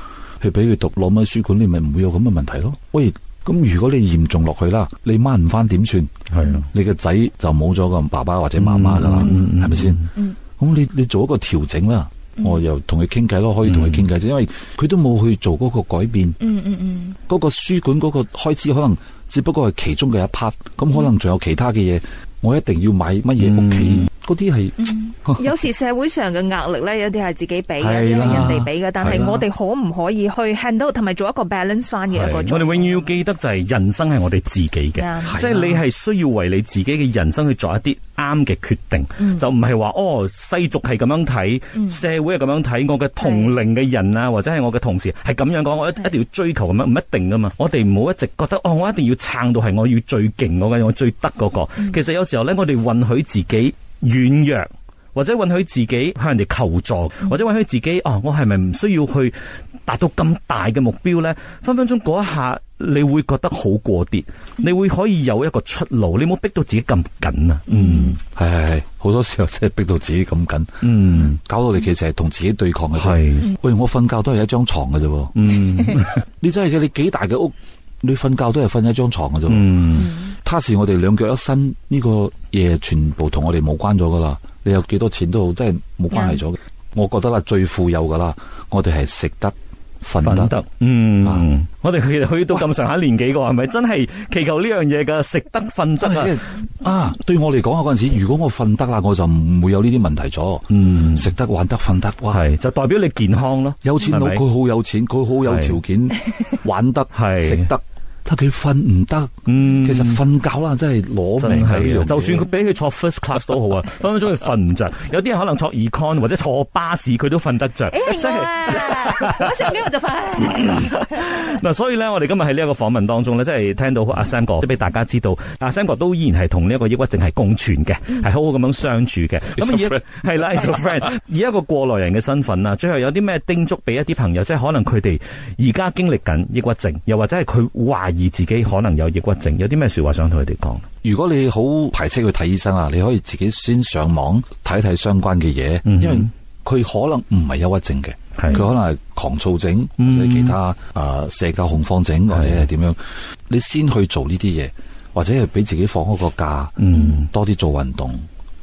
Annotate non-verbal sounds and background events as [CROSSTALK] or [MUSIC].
去俾佢讀攞乜書館，你咪唔會有咁嘅問題咯。喂，咁如果你嚴重落去啦，你掹唔翻點算？係啊，你嘅仔就冇咗個爸爸或者媽媽噶啦，嗯嗯係咪先？嗯咁你你做一個調整啦，我又同佢傾偈咯，可以嗯同佢傾偈啫，因為佢都冇去做嗰個改變，嗯嗯嗯，嗰、個書館嗰個開支可能只不過係其中嘅一 part，咁可能仲有其他嘅嘢，我一定要買乜嘢屋企嗯，嗰啲係 [LAUGHS] 有時社會上嘅壓力咧，有啲係自己俾，有係啦啲係人哋俾嘅，但係係啦我哋可唔可以去 handle 同埋做一個 balance 翻嘅一個狀態？我哋永遠要記得就係人生係我哋自己嘅啱，即係你係需要為你自己嘅人生去做一啲啱嘅決定，嗯就唔係話哦世俗係咁樣睇，社會係咁樣睇，我嘅同齡嘅人啊，或者係我嘅同事係咁樣講，我一一定要追求咁樣，唔一定噶嘛。我哋唔好一直覺得哦，我一定要撐到係我要最勁嗰個，我最得嗰個。其實有時候咧，我哋允許自己軟弱。或者允許自己向人哋求助，或者允許自己哦，我係咪唔需要去達到咁大嘅目標呢？分分鐘嗰一下，你會覺得好過啲，你會可以有一個出路，你冇逼到自己咁緊啊！嗯係係係好多時候真係逼到自己咁緊，嗯，搞到你其實係同自己對抗嘅啫。係喂，我瞓覺都係一張床嘅啫喎，嗯你真係嘅，你幾大嘅屋，你瞓覺都係瞓一張床嘅啫喎。嗯他是我哋兩腳一伸呢、個嘢，全部同我哋冇關咗噶啦。你有幾多錢都好，真係冇關係咗嘅。我覺得啦，最富有噶啦，我哋係食得、瞓瞓得得，嗯，啊我哋去去到咁上下年紀嘅話，係咪真係祈求呢樣嘢嘅食得瞓真得啊？係啊！對我嚟講啊，嗰陣時如果我瞓得啦，我就唔會有呢啲問題咗。嗯，食得、玩得、瞓得，哇！係就代表你健康咯，有錢佬係咪佢好有錢，佢好有條件玩得、 [LAUGHS] 係食得，但佢瞓唔得。嗯，其實瞓覺啦，真係攞真命係㗎啊呢樣！就算佢嘢俾佢坐 first class 都好啊，分分鐘佢瞓唔着。有啲人可能坐 econ 或者坐巴士佢都瞓得着。 [LAUGHS] 誒係我啊，我啊上機我就 [LAUGHS] 瞓。嗱，所以咧，我哋今日喺呢一個訪問當中咧，即係聽到阿 Sam 哥，即係俾大家知道，阿 Sam 哥都依然係同呢一個抑鬱症係共存嘅，係好好咁樣相處嘅。 It's 嗯 a 咁而係啦，as a [LAUGHS] friend，以一個過來人嘅身份啊，最後有啲咩叮囑俾一啲朋友，即係可能佢哋而家經歷緊抑鬱症，又或者係佢懷疑自己可能有抑鬱症，有啲咩說話想同佢哋講？如果你好排斥去睇醫生啊，你可以自己先上網睇睇相關嘅嘢，嗯哼因為佢可能唔係憂鬱症嘅，係嗯佢可能係狂躁症或者其他啊、呃社交恐慌症或者係點樣，你先去做呢啲嘢，或者係俾自己放開個假，嗯，多啲做運動